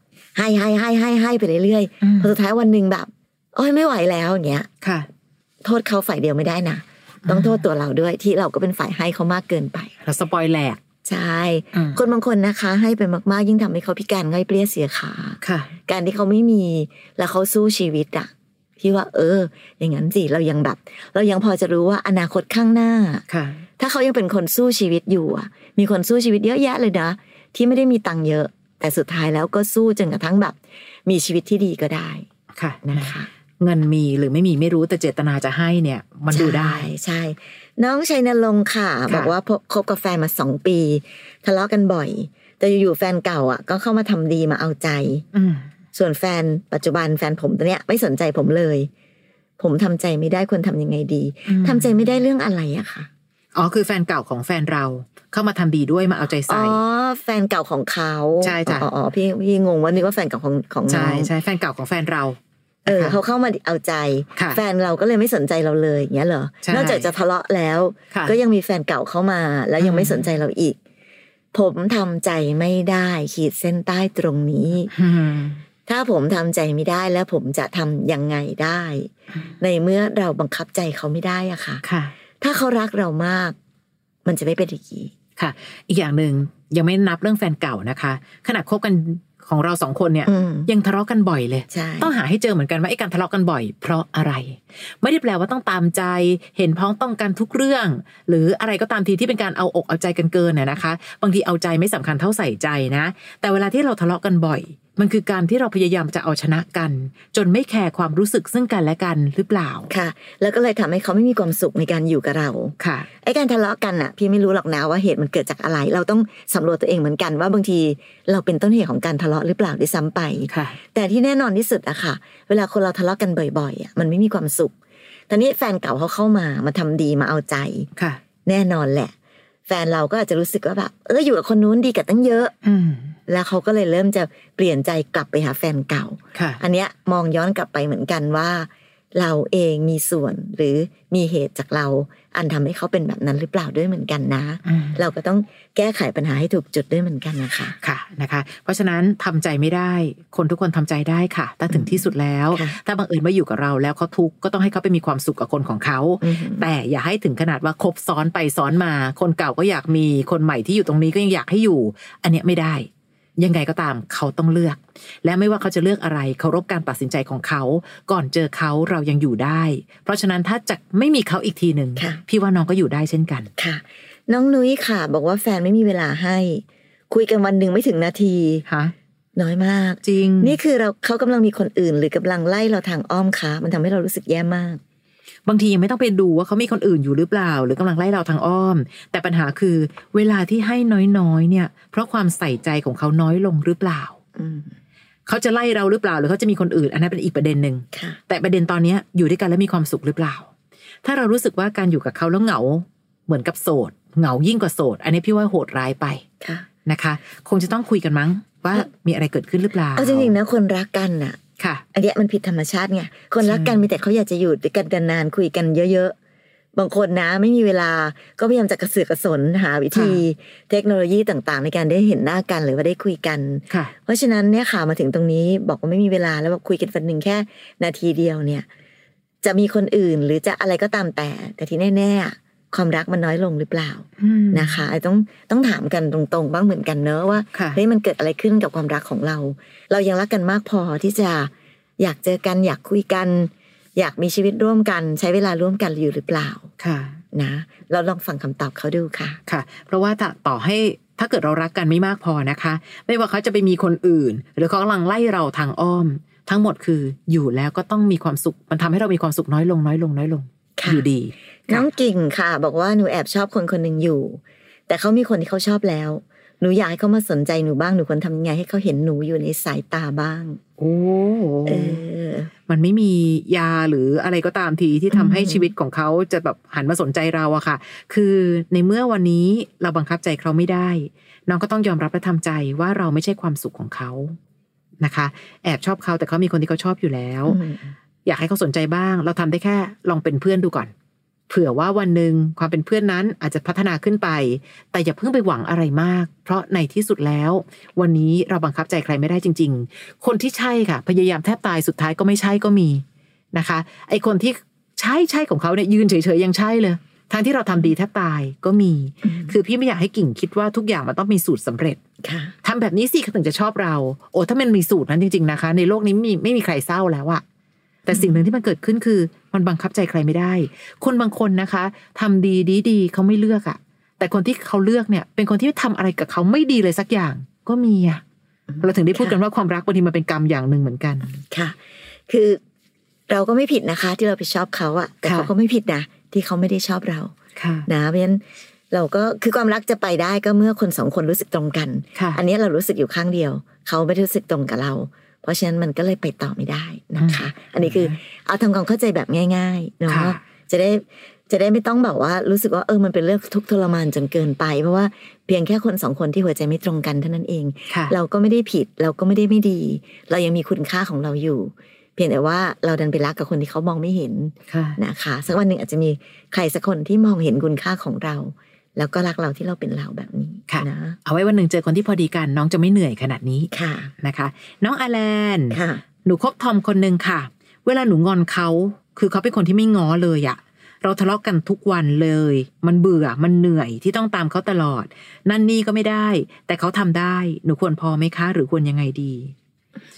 ให้ให้ให้ให้ให้ไปเรื่อย อืม ๆพอสุดท้ายวันหนึ่งแบบโอ้ยไม่ไหวแล้วอย่างเงี้ย ค่ะ โทษเขาฝ่ายเดียวไม่ได้นะต้องโทษตัวเราด้วยที่เราก็เป็นฝ่ายให้เขามากเกินไป เราสปอยแหลก ใช่คนบางคนนะคะ ให้ไปมากๆยิ่งทำให้เขาพิการง่อยเปรี้ยเสียขา ค่ะ การที่เขาไม่มีแล้วเขาสู้ชีวิตอ่ะที่ว่า เออ อย่างนั้นสิเรายังแบบ เรายังพอจะรู้ว่าอนาคตข้างหน้า ค่ะ ถ้าเขายังเป็นคนสู้ชีวิตอยู่อะมีคนสู้ชีวิตเยอะแยะเลยนะ ที่ไม่ได้มีตังค์เยอะ แต่สุดท้ายแล้วก็สู้จนกระทั่งแบบ มีชีวิตที่ดีก็ได้ ค่ะ นะ นะคะ คะ เงินมีหรือไม่มีไม่รู้แต่เจตนาจะให้เนี่ย มันดูได้ ใช่ใช่ น้องชัยนรงค์ค่ะ ค่ะ บอกว่าพบคบกับแฟนมาสองปี ทะเลาะกันบ่อย แต่อยู่ๆแฟนเก่าอ่ะ ก็เข้ามาทำดีมาเอาใจ อืม ส่วนแฟนปัจจุบันแฟนผมตัวเนี้ยไม่สนใจผมเลย ผมทำใจไม่ได้ควรทำยังไงดีทำใจไม่ได้เรื่องอะไรอะค่ะ อ๋อคือแฟนเก่าของแฟนเราเข้ามาทำดีด้วยมาเอาใจ อ๋ ใส่ อแฟนเก่าของเขา ใช่จ้ะ อ๋ออ๋อพี่พี่งงว่านึกว่าแฟนเก่าของของน้ ใช่ อง ใช่แฟนเก่าของแฟนเรา เออ นะคะ เขาเข้ามาเอาใจ ค่ะ แฟนเราก็เลยไม่สนใจเราเลยอย่างเงี้ยเหรอ ใช่ นอกจากจะทะเลาะแล้ว ค่ะ ก็ยังมีแฟนเก่าเข้ามาแล้วยัง อืม ไม่สนใจเราอีก ผมทำใจไม่ได้ขีดเส้นใต้ตรงนี้ อืม ถ้าผมทำใจไม่ได้แล้วผมจะทำยังไงได้ อืม ในเมื่อเราบังคับใจเขาไม่ได้อะค่ะ ค่ะ ถ้าเขารักเรามาก มันจะไม่เป็นอย่างนี้ ค่ะ อีกอย่างหนึ่งยังไม่นับเรื่องแฟนเก่านะคะ ขณะคบกันของเราสองคนเนี่ย อืม ยังทะเลาะกันบ่อยเลย ใช่ ต้องหาให้เจอเหมือนกันว่าไอ้การทะเลาะกันบ่อย เพราะอะไร ไม่ได้แปลว่าต้องตามใจ เห็นพ้องต้องกันทุกเรื่อง หรืออะไรก็ตามทีที่เป็นการเอาอกเอาใจกันเกินน่ะนะคะ บางทีเอาใจไม่สำคัญเท่าใส่ใจนะ แต่เวลาที่เราทะเลาะกันบ่อย มันคือการที่เราพยายามจะเอาชนะกัน จนไม่แคร์ความรู้สึกซึ่งกันและกันหรือเปล่า ค่ะ แล้วก็เลยทำให้เขาไม่มีความสุขในการอยู่กับเรา ค่ะ ไอ้การทะเลาะกันน่ะพี่ไม่รู้หรอกนะว่าเหตุมันเกิดจากอะไร เราต้องสำรวจตัวเองเหมือนกันว่าบางทีเราเป็นต้นเหตุของการทะเลาะหรือเปล่าด้วยซ้ำไป ค่ะ แต่ที่แน่นอนที่สุดอะค่ะ เวลาคนเราทะเลาะกันบ่อยๆอะมันไม่มีความสุขตอนนี้แฟนเก่าเขาเข้ามามาทำดีมาเอาใจ ค่ะ แน่นอนแหละ แฟนเราก็อาจจะรู้สึกว่าแบบเอออยู่กับคนนู้นดีกับตั้งเยอะ อืม แล้วเขาก็เลยเริ่มจะเปลี่ยนใจกลับไปหาแฟนเก่า ค่ะ อันเนี้ยมองย้อนกลับไปเหมือนกันว่า เราเองมีส่วนหรือมีเหตุจากเรา อันทำให้เขาเป็นแบบนั้นหรือเปล่าด้วยเหมือนกันนะ อืม เราก็ต้องแก้ไขปัญหาให้ถูกจุดด้วยเหมือนกันนะคะ ค่ะนะคะเพราะฉะนั้นทำใจไม่ได้ คนทุกคนทำใจได้ค่ะถ้าถึงที่สุดแล้ว ค่ะ ถ้าบังเอิญมาอยู่กับเราแล้วเขาทุกข์ก็ต้องให้เขาไปมีความสุขกับคนของเขา อืม แต่อย่าให้ถึงขนาดว่าคบซ้อนไปซ้อนมา คนเก่าก็อยากมีคนใหม่ที่อยู่ตรงนี้ก็ยังอยากให้อยู่ อันเนี้ยไม่ได้ ยังไงก็ตามเขาต้องเลือก และไม่ว่าเขาจะเลือกอะไรเคารพการตัดสินใจของเขา ก่อนเจอเขาเรายังอยู่ได้ เพราะฉะนั้นถ้าจะไม่มีเขาอีกทีหนึ่ง ค่ะ พี่ว่าน้องก็อยู่ได้เช่นกัน ค่ะ น้องนุ้ยค่ะ บอกว่าแฟนไม่มีเวลาให้ คุยกันวันหนึ่งไม่ถึงนาที ฮะ น้อยมาก จริง นี่คือเราเขากำลังมีคนอื่น หรือกำลังไล่เราทางอ้อมค้ามันทำให้เรารู้สึกแย่มาก บางทียังไม่ต้องไปดูว่าเขามีคนอื่นอยู่หรือเปล่า หรือกำลังไล่เราทางอ้อม แต่ปัญหาคือ เวลาที่ให้น้อยๆเนี่ย เพราะความใส่ใจของเขาน้อยลงหรือเปล่า อืม เขาจะไล่เราหรือเปล่า หรือเขาจะมีคนอื่น อันนั้นเป็นอีกประเด็นหนึ่ง ค่ะ แต่ประเด็นตอนเนี้ยอยู่ด้วยกันแล้วมีความสุขหรือเปล่า ถ้าเรารู้สึกว่าการอยู่กับเขาแล้วเหงา เหมือนกับโสด เหงายิ่งกว่าโสด อันนี้พี่ว่าโหดร้ายไป ค่ะ นะคะ คงจะต้องคุยกันมั้ง ว่ามีอะไรเกิดขึ้นหรือเปล่า เอาจริงๆนะคนรักกันน่ะ ค่ะ อันเนี้ยมันผิดธรรมชาติไง คนรักกันมีแต่เขาอยากจะอยู่ด้วยกันนานๆคุยกันเยอะๆ บางคนนะไม่มีเวลาก็พยายามจะกระเสือกกระสนหาวิธี เทคโนโลยีต่างๆ ในการได้เห็นหน้ากันหรือว่าได้คุยกัน ค่ะ เพราะฉะนั้นเนี่ยค่ะมาถึงตรงนี้บอกว่าไม่มีเวลาแล้วบอกคุยกันวันหนึ่งแค่นาทีเดียวเนี่ย จะมีคนอื่นหรือจะอะไรก็ตามแต่ แต่ที่แน่ๆความรักมันน้อยลงหรือเปล่านะคะต้องต้องถามกันตรงๆ บ้างเหมือนกันเนอะว่า ค่ะ เฮ้ยมันเกิดอะไรขึ้นกับความรักของเรา เรายังรักกันมากพอที่จะอยากเจอกันอยากคุยกัน อยากมีชีวิตร่วมกัน ใช้เวลาร่วมกันอยู่หรือเปล่า ค่ะ นะ เราลองฟังคำตอบเขาดูค่ะ ค่ะ เพราะว่าถ้าต่อให้ถ้าเกิดเรารักกันไม่มากพอนะคะ ไม่ว่าเขาจะไปมีคนอื่น หรือเขากำลังไล่เราทางอ้อม ทั้งหมดคืออยู่แล้วก็ต้องมีความสุข มันทำให้เรามีความสุขน้อยลงน้อยลงน้อยลง ค่ะ อยู่ดี น้องกิ่งค่ะ บอกว่าหนูแอบชอบคนคนหนึ่งอยู่ แต่เขามีคนที่เขาชอบแล้ว หนูอยากให้เขามาสนใจหนูบ้างหนูควรทำยังไงให้เขาเห็นหนูอยู่ในสายตาบ้าง โอ้ เออ มันไม่มียาหรืออะไรก็ตามทีที่ทำให้ อืม ชีวิตของเขาจะแบบหันมาสนใจเราอะค่ะ คือในเมื่อวันนี้เราบังคับใจเขาไม่ได้ น้องก็ต้องยอมรับและทำใจว่าเราไม่ใช่ความสุขของเขานะคะ แอบชอบเขาแต่เขามีคนที่เขาชอบอยู่แล้ว ม อยากให้เขาสนใจบ้าง เราทำได้แค่ลองเป็นเพื่อนดูก่อน เผื่อว่าวันหนึ่งความเป็นเพื่อนนั้นอาจจะพัฒนาขึ้นไป แต่อย่าเพิ่งไปหวังอะไรมาก เพราะในที่สุดแล้ว วันนี้เราบังคับใจใครไม่ได้จริง ๆ คนที่ใช่ค่ะ พยายามแทบตายสุดท้ายก็ไม่ใช่ก็มีนะคะ ไอคนที่ใช่ใช่ของเขาเนี่ยยืนเฉยๆยังใช่เลยทั้งที่เราทำดีแทบตายก็มี คือพี่ไม่อยากให้กิ่งคิดว่าทุกอย่างมันต้องมีสูตรสำเร็จ ค่ะ ทำแบบนี้สิเขาถึงจะชอบเรา โอ้ถ้ามันมีสูตรนั้นจริง ๆนะคะ ในโลกนี้ไม่มีไม่มีใครเศร้าแล้วอะแต่สิ่งหนึ่งที่มันเกิดขึ้นคือมันบังคับใจใครไม่ได้ คนบางคนนะคะทำดีดีดีเขาไม่เลือกอะแต่คนที่เขาเลือกเนี่ย เป็นคนที่ทำอะไรกับเขาไม่ดีเลยสักอย่าง ก็มีอะเราถึงได้พูดกันว่าความรักบางทีมันเป็นกรรมอย่างหนึ่งเหมือนกัน ค่ะ คือเราก็ไม่ผิดนะคะ ที่เราไปชอบเขาอะแต่เขา ค่ะ ก็ไม่ผิดนะที่เขาไม่ได้ชอบเรา ค่ะ นะเพราะฉะนั้นเราก็คือความรักจะไปได้ก็เมื่อคนสองคนรู้สึกตรงกัน ค่ะ อันนี้เรารู้สึกอยู่ข้างเดียว เขาไม่ได้รู้สึกตรงกับเรา เพราะฉะนั้นมันก็เลยไปต่อไม่ได้นะคะ อันนี้คือเอาทำความเข้าใจแบบง่ายๆเนาะ ค่ะ จะได้จะได้ไม่ต้องแบบว่ารู้สึกว่าเออมันเป็นเรื่องทุกข์ทรมานจนเกินไป เพราะว่าเพียงแค่คนสองคนที่หัวใจไม่ตรงกันเท่านั้นเอง ค่ะ เราก็ไม่ได้ผิดเราก็ไม่ได้ไม่ดี เรายังมีคุณค่าของเราอยู่ เพียงแต่ว่าเราดันไปรักกับคนที่เขามองไม่เห็น ค่ะ นะคะสักวันหนึ่งอาจจะมีใครสักคนที่มองเห็นคุณค่าของเรา แล้วก็รักเราที่เราเป็นเราแบบนี้ ค่ะ นะ เอาไว้วันหนึ่งเจอคนที่พอดีกัน น้องจะไม่เหนื่อยขนาดนี้ ค่ะ นะคะ น้องอาแลน ค่ะ หนูคบทอมคนหนึ่งค่ะ เวลาหนูงอนเขา คือเขาเป็นคนที่ไม่ง้อเลยอะเราทะเลาะกันทุกวันเลย มันเบื่อ มันเหนื่อยที่ต้องตามเขาตลอด นั่นนี่ก็ไม่ได้ แต่เขาทำได้ หนูควรพอไหมคะ หรือควรยังไงดี